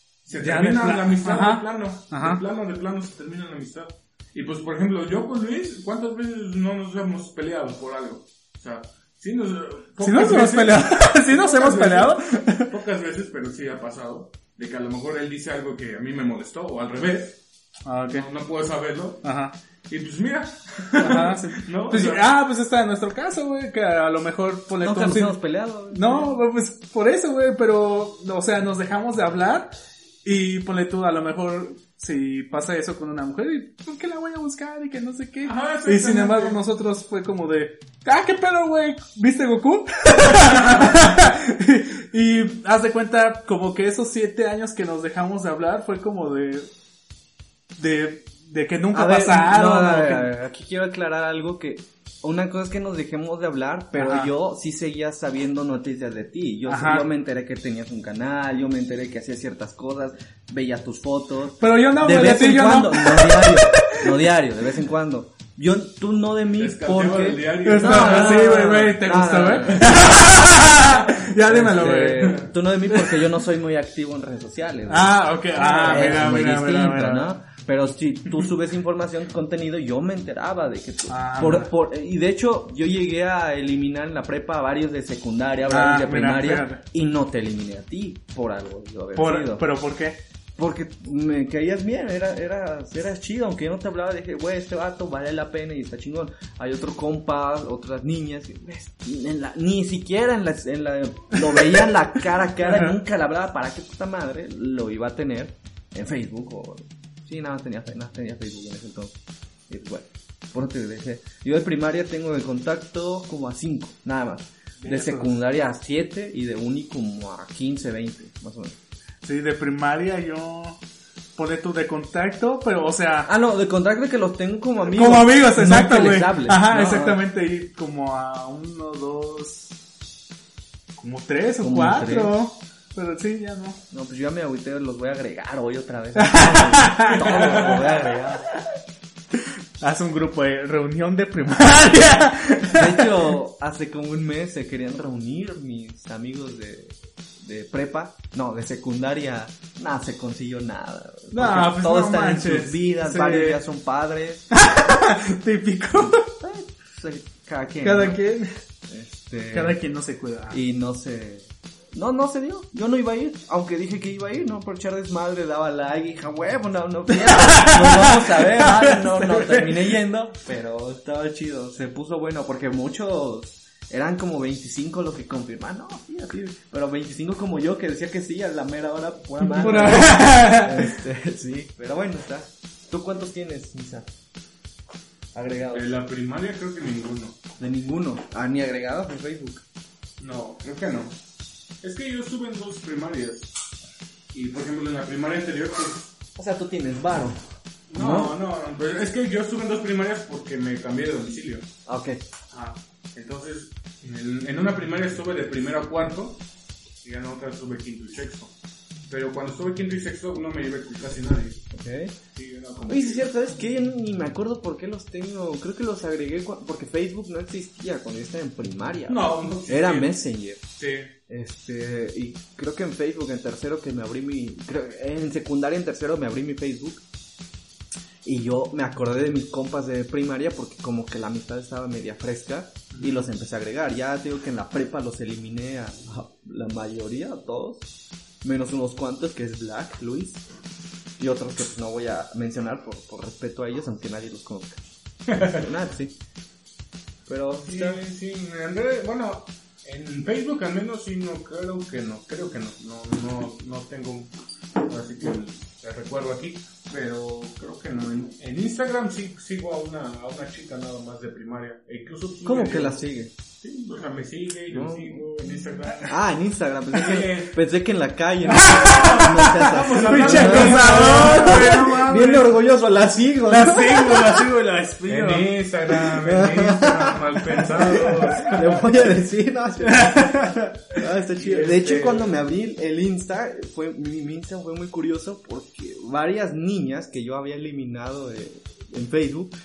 se Ya termina la amistad Ajá. de plano? Ajá. De plano, de plano se termina la amistad. Y pues, por ejemplo, yo con Luis, ¿cuántas veces no nos hemos peleado por algo? O sea, Sí, nos, Si pocas nos hemos veces- peleado. Si nos hemos peleado. veces- Pocas veces, pero sí ha pasado. De que a lo mejor él dice algo que a mí me molestó, o al revés. Ah, ok. No, no puedo saberlo. Ajá. Y pues mira. Ajá, sí. ¿No? Pues, O sea- ah, pues está en nuestro caso, güey, que a lo mejor ponle Nunca como nos si- hemos peleado. No, pues por eso, güey, pero, o sea, nos dejamos de hablar y ponle tú, a lo mejor, si pasa eso con una mujer, y ¿por qué la voy a buscar? Y que no sé qué. Ajá, y sin embargo, nosotros fue como de, ah, qué pedo, güey, ¿viste Goku? y haz de cuenta, como que esos siete años que nos dejamos de hablar fue como de, de, de que nunca A ver, pasaron. no, a o ver, que- a ver, aquí quiero aclarar algo que una cosa es que nos dejemos de hablar, pero Ajá. yo sí seguía sabiendo noticias de ti. Yo, yo me enteré que tenías un canal, yo me enteré que hacías ciertas cosas, veía tus fotos. Pero yo no, de vez ti en yo cuando, no. no. diario, no diario, de vez en cuando. Yo, tú no de mí porque... el diario. No, no, sí, güey, güey, ¿te no, gusta, güey? no. ya dímelo, güey. Este, tú no de mí porque yo no soy muy activo en redes sociales. güey. Ah, ok. Ah, Es mira, muy mira, mira, distinto, mira. ¿no? Pero si tú subes información, contenido, yo me enteraba de que tú... Ah, por- mira. por- y de hecho, yo llegué a eliminar en la prepa a varios de secundaria, varios Ah, de mira, primaria, fíjate. y no te eliminé a ti por algo de haber Por- sido. pero ¿por qué? Porque me caías bien, era, era, eras chido, aunque yo no te hablaba, dije, güey, este vato vale la pena y está chingón. Hay otro compa, otras niñas, que, ves, en la- ni siquiera en la, en la, lo veían la cara a cara, nunca le hablaba, ¿para qué puta madre lo iba a tener en Facebook? O, sí, nada, más tenía, nada tenía Facebook en ese entonces. Y bueno, por eso te dejé. Yo de primaria tengo de contacto como a 5, nada más. De secundaria a 7 y de uni como a 15, 20, más o menos. Sí, de primaria yo pone tú de contacto, pero o sea, Ah, no, de contacto que los tengo como amigos. como amigos, no exacto, que les güey. hable. Ajá, No, exactamente, y como a uno, dos, como tres o Como cuatro. Pero sí, ya no. No, pues yo ya me agüité, los voy a agregar hoy otra vez. Todos los voy a agregar. Haz un grupo de reunión de primaria. De hecho, hace como un mes se querían reunir mis amigos de, de prepa. No, de secundaria. Nada, se consiguió nada. Porque pues todos no están en sus vidas, Sí. varios ya son padres. Típico. Pues, Cada quien. Cada ¿no? quien, Este, cada quien no se cuida. Y no se... No, no se dio. Yo no iba a ir. Aunque dije que iba a ir, ¿no? Por echar desmadre, daba like, hija, huevo, no, no quiero. Vamos a ver, ¿vale? No, no, terminé yendo. Pero estaba chido. Se puso bueno porque muchos... Eran como 25 los que confirman. No, sí, así. Pero 25 como yo que decía que sí a la mera hora, pura madre. Pura- Este, sí, pero bueno, está. ¿Tú cuántos tienes, Misa? Agregados. En la primaria creo que ninguno. De ninguno. Ah, ni agregados en Facebook. No, creo que no. Es que yo estuve en dos primarias. Y por ejemplo en la primaria anterior, pues. O sea, tú tienes varo. No, no, no, pero es que yo estuve en dos primarias porque me cambié de domicilio. Ah, Ok. Ah, entonces, en, en una primaria estuve de primero a cuarto y en otra estuve quinto y sexto. Pero cuando estuve quinto y sexto no me llevé con casi nadie. Ok. Sí, era como Oye, sí que- es cierto, ¿sabes qué? Yo ni me acuerdo por qué los tengo. Creo que los agregué porque Facebook no existía cuando yo estaba en primaria. No, no existía. Era Messenger. Sí. Este, y creo que en Facebook, en tercero que me abrí mi, creo, en secundaria en tercero me abrí mi Facebook. Y yo me acordé de mis compas de primaria porque como que la amistad estaba media fresca y los empecé a agregar. Ya digo que en la prepa los eliminé a, a la mayoría, a todos. Menos unos cuantos que es Black, Luis. Y otros que pues, no voy a mencionar por, por respeto a ellos, aunque nadie los conozca. Nada, sí. Pero Sí, está- sí, bueno, en Facebook al menos sí, no creo que no, creo que no, no, no, no tengo, así que el recuerdo aquí, pero creo que no, en, en Instagram sí sigo a una, a una chica nada más de primaria, e incluso ¿Cómo que la sigue? Sí, o sea, me sigue, yo No. sigo en Instagram. Ah, en Instagram. Pensé que, pensé que en la calle. No, no seas acosador. Bien orgulloso, la sigo. La sigo, la sigo y la despido. En Instagram, en Instagram, mal pensados. Le voy a decir, no, está chido. De hecho, Este- cuando me abrí el Insta, fue, mi, mi Insta fue muy curioso porque varias niñas que yo había eliminado de- en Facebook